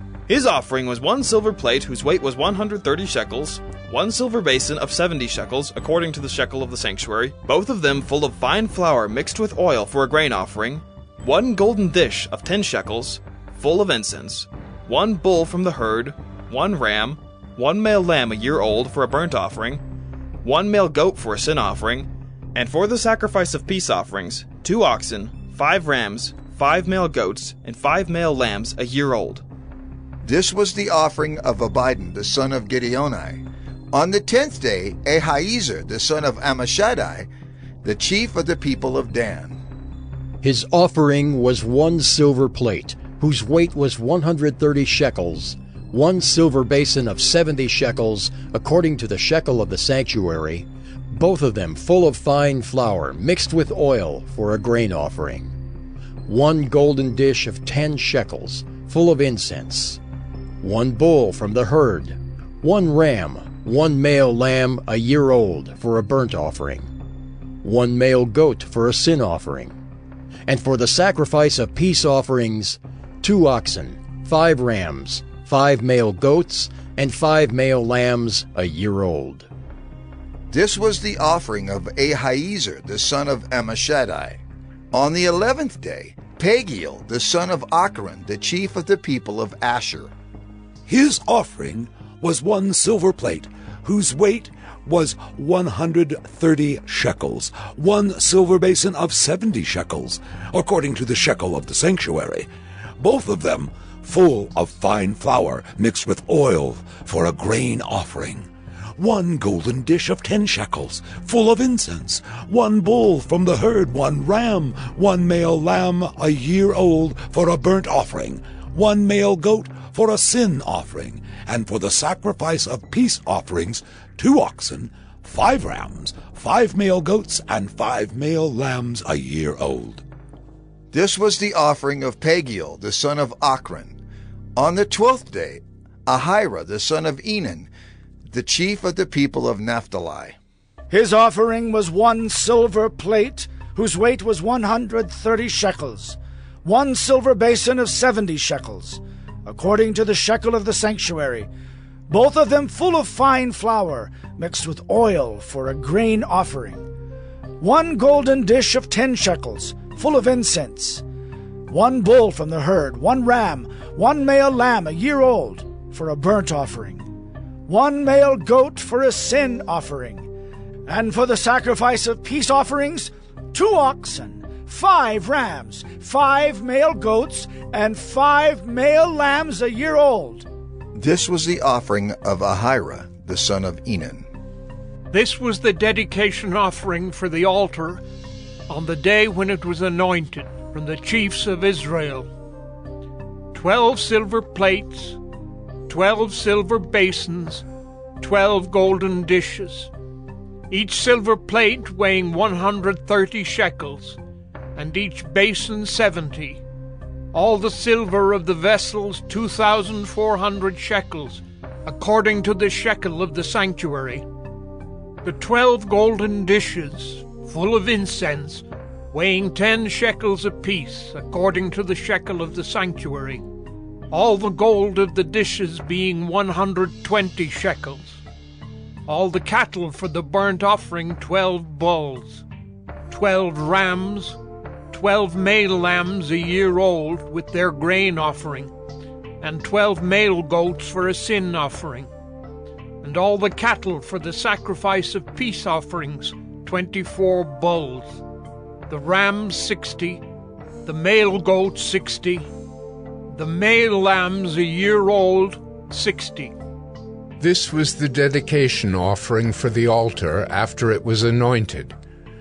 His offering was one silver plate whose weight was 130 shekels, one silver basin of 70 shekels, according to the shekel of the sanctuary, both of them full of fine flour mixed with oil for a grain offering, one golden dish of 10 shekels, full of incense, one bull from the herd, one ram, one male lamb a year old for a burnt offering, one male goat for a sin offering, and for the sacrifice of peace offerings, two oxen, five rams, five male goats, and five male lambs a year old. This was the offering of Abidan, the son of Gideoni. On the tenth day, Ahiezer, the son of Ammishaddai, the chief of the people of Dan. His offering was one silver plate, whose weight was 130 shekels, one silver basin of 70 shekels, according to the shekel of the sanctuary, both of them full of fine flour mixed with oil for a grain offering, one golden dish of 10 shekels, full of incense, one bull from the herd, one ram, one male lamb a year old for a burnt offering, one male goat for a sin offering, and for the sacrifice of peace offerings, two oxen, five rams, five male goats, and five male lambs a year old. This was the offering of Ahiezer, the son of Ammishaddai. On the eleventh day, Pagiel, the son of Ochran, the chief of the people of Asher. His offering was one silver plate, whose weight was 130 shekels, one silver basin of 70 shekels, according to the shekel of the sanctuary, both of them full of fine flour mixed with oil for a grain offering, one golden dish of ten shekels, full of incense, one bull from the herd, one ram, one male lamb a year old for a burnt offering, one male goat for a sin offering, and for the sacrifice of peace offerings, two oxen, five rams, five male goats, and five male lambs a year old. This was the offering of Pagiel, the son of Ochran. On the twelfth day, Ahira, the son of Enan, the chief of the people of Naphtali. His offering was one silver plate, whose weight was one hundred thirty shekels, one silver basin of seventy shekels, according to the shekel of the sanctuary, both of them full of fine flour, mixed with oil for a grain offering. One golden dish of ten shekels, full of incense. One bull from the herd, one ram, one male lamb a year old, for a burnt offering. One male goat for a sin offering. And for the sacrifice of peace offerings, two oxen, five rams, five male goats, and five male lambs a year old. This was the offering of Ahira, the son of Enan. This was the dedication offering for the altar on the day when it was anointed from the chiefs of Israel. Twelve silver plates, twelve silver basins, twelve golden dishes, each silver plate weighing 130 shekels, and each basin 70. All the silver of the vessels 2,400 shekels, according to the shekel of the sanctuary. The twelve golden dishes, full of incense, weighing ten shekels apiece, according to the shekel of the sanctuary. All the gold of the dishes being 120 shekels. All the cattle for the burnt offering, twelve bulls, twelve rams, twelve male lambs a year old with their grain offering, and twelve male goats for a sin offering, and all the cattle for the sacrifice of peace offerings, twenty four bulls, the rams sixty, the male goats sixty, the male lambs a year old sixty. This was the dedication offering for the altar after it was anointed.